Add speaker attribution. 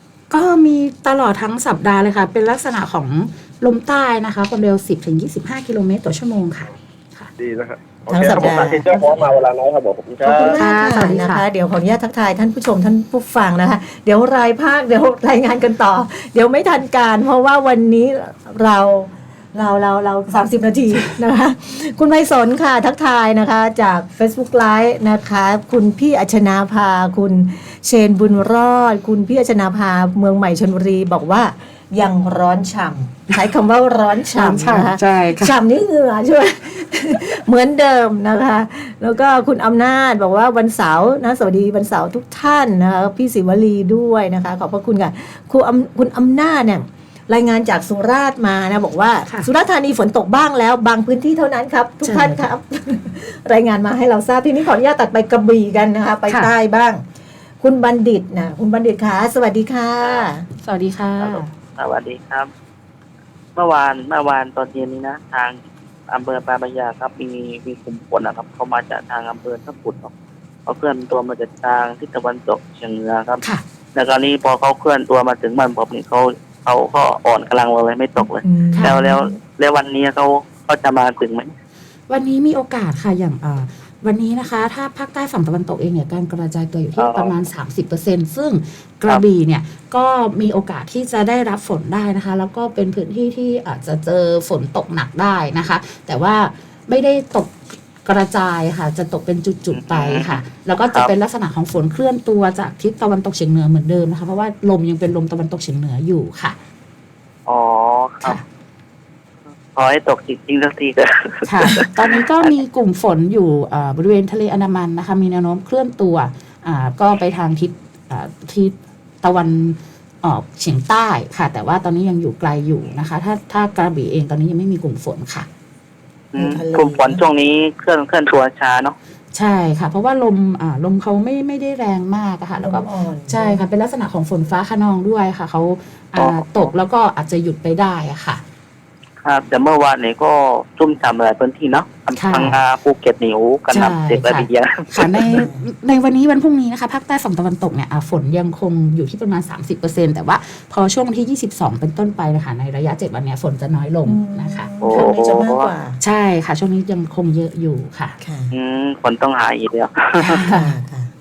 Speaker 1: ก็มีตลอดทั้งสัปดาห์เลยค่ะ เป็นลักษณะของลมใต้นะคะ ความเร็ว 10ถึง25 กิโลเมตรต่อชั่วโมงค่ะ
Speaker 2: ดีนะครับ
Speaker 3: ทั้งสัปดาห์
Speaker 2: โอเคครับผมตัดสินเจ้าของมาเวลาน้อยครับผมผม
Speaker 3: ขอบคุณมาก
Speaker 1: ส
Speaker 3: ค่ะ
Speaker 1: วัสดี
Speaker 3: นะ
Speaker 1: ค่ะ
Speaker 3: คะ เดี๋ยวขออนุญาตทักทายท่านผู้ชมท่านผู้ฟังนะคะ เดี๋ยวรายภาคเดี๋ยวรายงานกันต่อ เดี๋ยวไม่ทันการ เพราะว่าวันนี้เรา เราเราเราสามสิบนาทีนะคะ คุณไพศลค่ะทักทายนะคะจาก Facebook Live นะคะ คุณพี่อัชนาภา คุณเชนบุญรอด คุณพี่อัชนาภาเมืองใหม่ชนบุรีบอกว่ายังร้อนฉ่ำใช้คำว่าร้อนฉ่ำนะคะ
Speaker 1: ใช่ค่ะ
Speaker 3: ฉ่ำนี่เหงื่อใช่ไหมเหมือนเดิมนะคะ แล้วก็คุณอำนาจบอกว่าวันเสาร์นะสวัสดีวันเสาร์ทุกท่านนะคะพี่ศิวลีด้วยนะคะ ขอบพระคุณค่ะครูอำคุณอำนาจเนี่ย รายงานจากสุราษฎร์มานะบอกว่า
Speaker 1: ค่ะ
Speaker 3: สุราษฎร์ธานีฝนตกบ้างแล้ว บางพื้นที่เท่านั้นครับ ทุก
Speaker 1: ใช่
Speaker 3: ท่านครับ รายงานมาให้เราทราบทีนี้ขออนุญาตตัดไปกระบี่กันนะคะ ไป
Speaker 1: ค่ะ
Speaker 3: ใต้บ้าง คุณบัณฑิตนะคุณบัณฑิตคะสวัสดีค่ะ
Speaker 1: สวัสดีค่ะ
Speaker 4: สวัสดีครับ เมื่อวานเมื่อวานตอนเย็นนี้นะ ทางอำเภอปลายพระยาครับ มีมีกลุ่มฝนนะครับ เขามาจากทางอำเภอทับปุดครับเขาเคลื่อนตัวมาจากทางทิศตะวันตกเฉียงเหนือครับ
Speaker 1: ค่ะ
Speaker 4: แล้วคราวนี้พอเขาเคลื่อนตัวมาถึงบ้านผมนี่เขา เขาก็อ่อนกำลังลงเลยไม่ตกเลย
Speaker 1: ค่ะ
Speaker 4: แล้วแล้วแล้ววันนี้เขาเขาจะมาถึงไหม
Speaker 1: วันนี้มีโอกาสค่ะอย่างเอ่อวันนี้นะคะ ถ้าภาคใต้ฝั่งตะวันตกเองเนี่ยการกระจายตัวอยู่ที่
Speaker 4: อ๋อ
Speaker 1: ประมาณ 30%ซึ่งกระบี่เนี่ยก็มีโอกาสที่จะได้รับฝนได้นะคะ แล้วก็เป็นพื้นที่ที่อาจจะเจอฝนตกหนักได้นะคะ แต่ว่าไม่ได้ตก กระจายค่ะ จะตกเป็นจุดๆไปค่ะ แล้วก็จะเป็นลักษณะของฝนเคลื่อนตัวจากทิศตะวันตกเฉียงเหนือเหมือนเดิมนะคะ เพราะว่าลมยังเป็นลมตะวันตกเฉียงเหนืออยู่ค่ะ
Speaker 4: อ๋อครับ
Speaker 1: ค่ะ
Speaker 4: ขอให้ตกจริงๆสักทีเถอะ
Speaker 1: ค่ะ ตอนนี้ก็มีกลุ่มฝนอยู่เอ่อบริเวณทะเลอันดามันนะคะ มีแนวโน้มเคลื่อนตัวอ่าก็ไปทางทิศอ่าทิศตะวันออกเฉียงใต้ค่ะ แต่ว่าตอนนี้ยังอยู่ไกลอยู่นะคะ ถ้าถ้ากระบี่เองตอนนี้ยังไม่มีกลุ่มฝนค่ะ
Speaker 4: อืม
Speaker 3: ทะเล
Speaker 4: กลุ่มฝนช่วงนี้เคลื่อนเคลื่อนตัวช้าเนาะ
Speaker 1: ใช่ค่ะ เพราะว่าลมอ่าลมเขาไม่ไม่ได้แรงมากอะค่ะ แล้วก็
Speaker 3: ลมอ่อน
Speaker 1: ใช่ค่ะเป็นลักษณะของฝนฟ้าขนองด้วยค่ะเขาอ่าตกแล้วก็อาจจะหยุดไปได้อะค่ะ
Speaker 4: ครับ แต่เมื่อวานนี้ก็ชุ่มฉ่ำหลายพื้นที่เนาะ
Speaker 1: ค่ะ
Speaker 4: พังงาภูเก็ตหนิวกันนับ
Speaker 1: ใช่
Speaker 4: เด็กระ
Speaker 1: ค่ะ
Speaker 4: เบียง
Speaker 1: ค่ะในในวันนี้วันพรุ่งนี้นะคะภาคใต้ฝั่งตะวันตกเนี่ยอะฝนยังคงอยู่ที่ประมาณ 30%แต่ว่าพอช่วงวันที่ 22 เป็นต้นไปนะคะในระยะ 7 วันเนี้ยฝนจะน้อยลงนะคะ
Speaker 4: โอ้
Speaker 3: ครั้งนี้จะมากกว่า
Speaker 1: ใช่ค่ะ ช่วงนี้ยังคงเยอะอยู่ค่ะ
Speaker 3: ค่ะ
Speaker 4: อืมฝนต้องหายอีกแล้ว
Speaker 3: ค่ะค่ะ